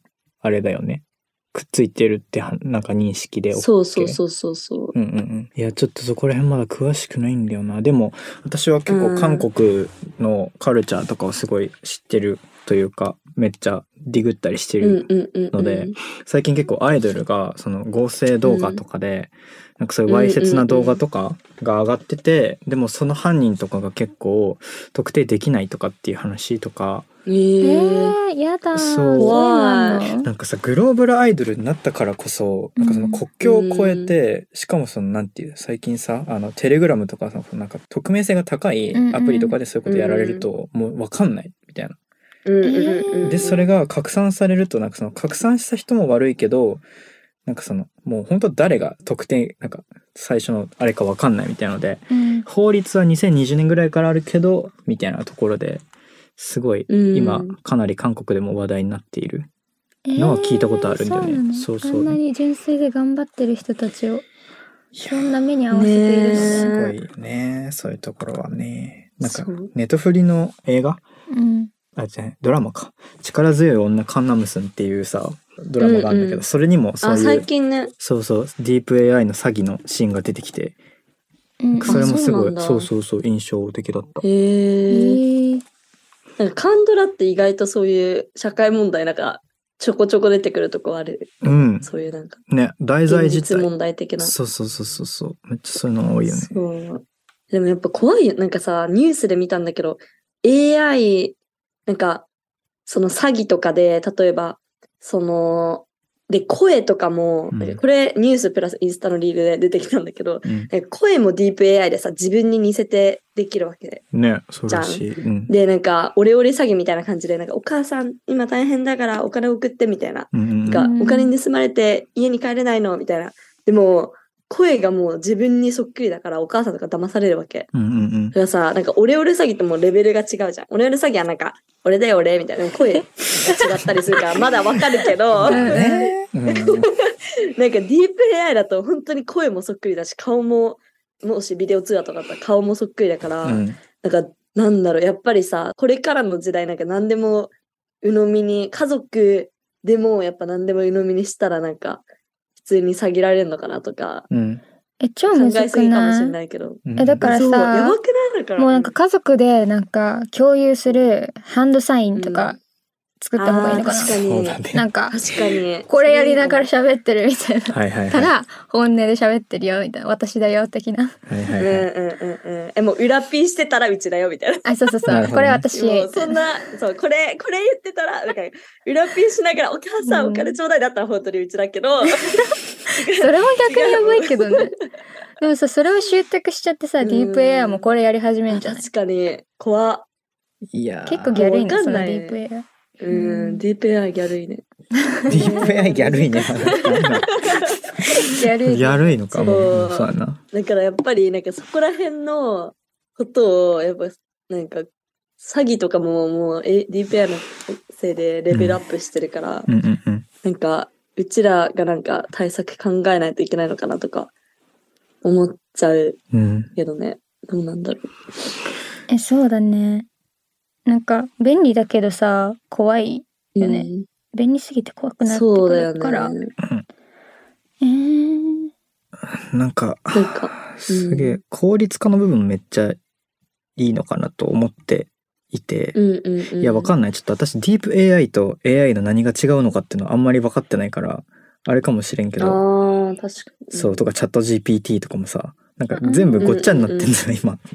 あれだよね。くっついてるっては、なんか認識で。そうそうそうそうそう。うんうんうん。いや、ちょっとそこら辺まだ詳しくないんだよな。でも、私は結構韓国のカルチャーとかをすごい知ってるというか、めっちゃディグったりしてうるんうんうんうん、ので最近結構アイドルがその合成動画とかで、なんかそういうわいせつな動画とかが上がってて、でもその犯人とかが結構特定できないとかっていう話とかええー、ー、やだーそうそうなのなんかさグローバルアイドルになったからこそなんかその国境を越えて、しかもそのなんていう最近さあのテレグラムとかさなんか匿名性が高いアプリとかでそういうことやられるともう分かんないみたいな。うんうんうんうんでそれが拡散されるとなんかその拡散した人も悪いけどなんかそのもう本当誰が特定なんか最初のあれか分かんないみたいなのでうん法律は2020年ぐらいからあるけどみたいなところですごいうん今かなり韓国でも話題になっているえーのは聞いたことあるんだよねそそううなそのうあんなに純粋で頑張ってる人たちをいそんな目に合わせているし、ねすごいよねそういうところはねなんかそうネットフリの映画うん、あじゃないドラマか「力強い女カンナムスン」っていうさドラマがあるんだけど、うんうんそれにもそうあ、いう最近ね。そうそうディープ AI の詐欺のシーンが出てきてうん、それもすごそうなんいだそうそうそう印象的だった。えへえ。ーなんかカンドラって意外とそういう社会問題なんかちょこちょこ出てくるとこある。うんそういうなんかね題材現自実体問題的な。そうそうそうそうそうめっちゃそういうの多いよね。そう。でもやっぱ怖いよ。なんかさ、ニュースで見たんだけど、AI、なんか、その詐欺とかで、例えば、その、で、声とかも、うんこれニュースプラスインスタのリールで出てきたんだけど、うんえ声もディープ AI でさ、自分に似せてできるわけで。ねそうらしい。うんで、なんか、オレオレ詐欺みたいな感じで、なんか、お母さん、今大変だからお金送ってみたいな。うんうんうんが、うんお金盗まれて家に帰れないのみたいな。でも、声がもう自分にそっくりだから、お母さんとか騙されるわけ。うんうんうんだからさ、なんかオレオレ詐欺ともレベルが違うじゃん。オレオレ詐欺はなんか、俺だよ俺みたいな声が違ったりするか ら、まだわかるけど、だなんよかねうんディープ AI だと本当に声もそっくりだし、顔も、もしビデオ通話とかだったら顔もそっくりだから、うんなんか、なんだろう、やっぱりさ、これからの時代なんか何でも鵜呑みに、家族でもやっぱ何でも鵜呑みにしたらなんか、普通に詐欺られるのかなとか、うんえ超考むえずすくぎかもしれなないいけど。うんえだからさそう、やばくないだから。もうなんか家族でなんか共有するハンドサインとか作った方がいいのかな、あー確かにそうだねなんか確かに。これやりながら喋ってるみたいなはいはいたはいら本音で喋ってるよみたいな私だよ的な はいうんはういんはいうんうん。え、もう裏ピンしてたらうちだよ、みたいな。あそうそうそう、なるほこどねれ私もうそんな、そう、これ、これ言ってたら、なんか、裏ピンしながら、お母さんうんお金ちょうだいだったら本当にうちだけど、それも逆にやばいけどねでもさそれを習得しちゃってさうんディープエアもこれやり始めんじゃない確かに、怖っいやー結構ギャルいわねかそんのないディープエうん、ディープ AI ギャルいね。ディープ AI ギャルいね。アギャルいギャルいのかも。そううんそうやな。だからやっぱりなんかそこら辺のことをやっぱなんか詐欺とかももうえ DPI のせいでレベルアップしてるから、うんうんうん。なんかうちらがなんか対策考えないといけないのかなとか思っちゃううん。けどねどうなんだろえそうだねなんか便利だけどさ怖いうよね便利すぎて怖くなってそうだくよるねから、なんえー、なんか、かすげえ、効率化の部分めっちゃいいのかなと思っていて。うんうん、うん、いや、わかんない。ちょっと私、ディープ AI と AI の何が違うのかっていうのはあんまり分かってないから、あれかもしれんけあど、ー確かにそう、とかチャット GPT とかもさ、なんか全部ごっちゃになってんだよ、今。あ